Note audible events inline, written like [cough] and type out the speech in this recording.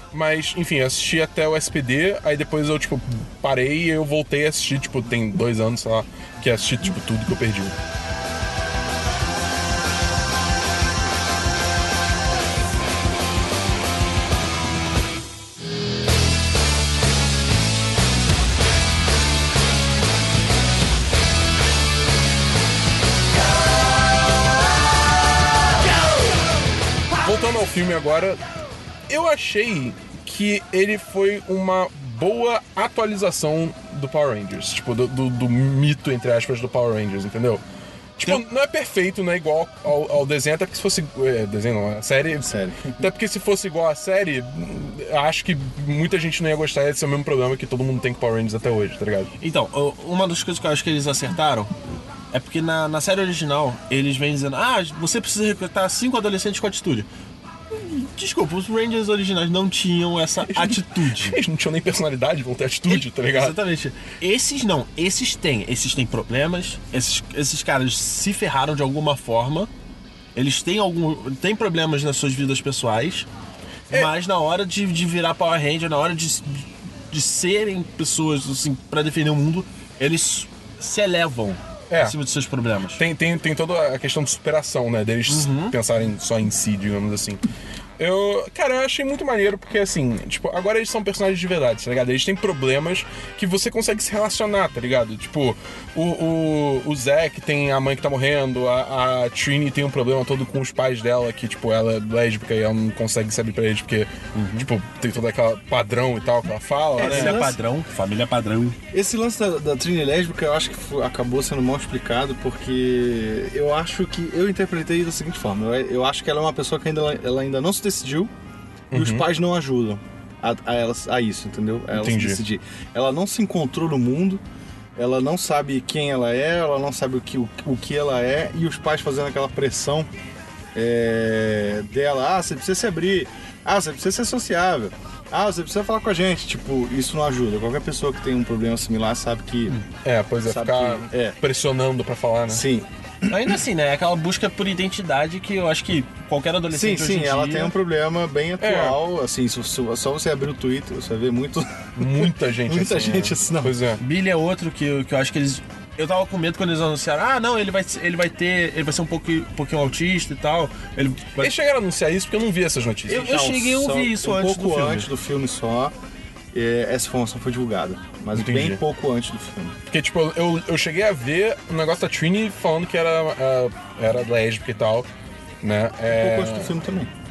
Mas, enfim, eu assisti até o SPD, aí depois eu, tipo, parei e eu voltei a assistir, tipo, tem dois anos, sei lá, que eu assisti, tipo, tudo que eu perdi. Voltando ao filme agora, eu achei que ele foi uma boa atualização do Power Rangers, tipo, do, do- do mito, entre aspas, do Power Rangers, entendeu? Tipo, não é perfeito, não é igual ao, ao desenho, até porque se fosse. é, desenho não, a série. Série. [laughs] Até porque se fosse igual à série, acho que muita gente não ia gostar, ia ser o mesmo problema que todo mundo tem com Power Rangers até hoje, tá ligado? Então, o- uma das coisas que eu acho que eles acertaram É porque na, na série original eles vêm dizendo: ah, você precisa recrutar cinco adolescentes com atitude. Desculpa, os Rangers originais não tinham essa atitude. Eles não tinham nem personalidade, vão ter atitude, tá ligado? Exatamente. Esses não, esses têm. Esses têm problemas, esses, esses caras se ferraram de alguma forma. Eles têm algum. têm problemas nas suas vidas pessoais. É. Mas na hora de, de virar Power Ranger, na hora de, de serem pessoas assim, para defender o mundo, eles se elevam É. acima dos seus problemas. Tem, tem, tem toda a questão de superação, né? Deles Uhum. pensarem só em si, digamos assim. Eu, cara, eu achei muito maneiro porque, assim, tipo, agora eles são personagens de verdade, tá ligado? Eles têm problemas que você consegue se relacionar, tá ligado? Tipo, o, o, o Zack tem a mãe que tá morrendo, a, a Trini tem um problema todo com os pais dela, que, tipo, ela é lésbica e ela não consegue saber pra eles porque, Uhum. tipo, tem todo aquele padrão e tal que ela fala, É, né? Família padrão, família padrão. Esse lance da, da Trini lésbica eu acho que fo- acabou sendo mal explicado porque eu acho que. Eu interpretei da seguinte forma: eu, eu acho que ela é uma pessoa que ainda, ela ainda não se decidiu e os pais não ajudam a, a, ela, a isso, entendeu? A ela Entendi. se decidir. Ela não se encontrou no mundo. Ela não sabe quem ela é, ela não sabe o que, o, o que ela é, e os pais fazendo aquela pressão é, dela, ah, você precisa se abrir, ah, você precisa ser sociável, ah, você precisa falar com a gente. Tipo, isso não ajuda. Qualquer pessoa que tem um problema similar sabe que. Hum. É, pois é, Sabe ficar que- é. pressionando pra falar, né? Sim, Ainda assim, né? Aquela busca por identidade que eu acho que qualquer sim, adolescente hoje sim, em ela dia... É. tem um problema bem atual. Assim, se- se- só você abrir o Twitter, você vê muito. Muita gente Muita assim, gente né? assim, não. Pois é. Billy é outro que, eu- que eu acho que eles. Eu tava com medo quando eles anunciaram, ah não, ele vai, ele vai ter. Ele vai ser um pouco, um pouquinho autista e tal. Ele vai- Eles chegaram a anunciar isso porque eu não vi essas notícias. [laughs] Eu- eu Não, cheguei a só ouvir isso um antes pouco do filme. antes do filme só. é, Essa informação foi divulgada, mas Entendi. bem pouco antes do filme. Porque, tipo, eu, eu cheguei a ver o negócio da Trini falando que era, ah, era lésbica e tal, né? Um É... pouco antes do filme também.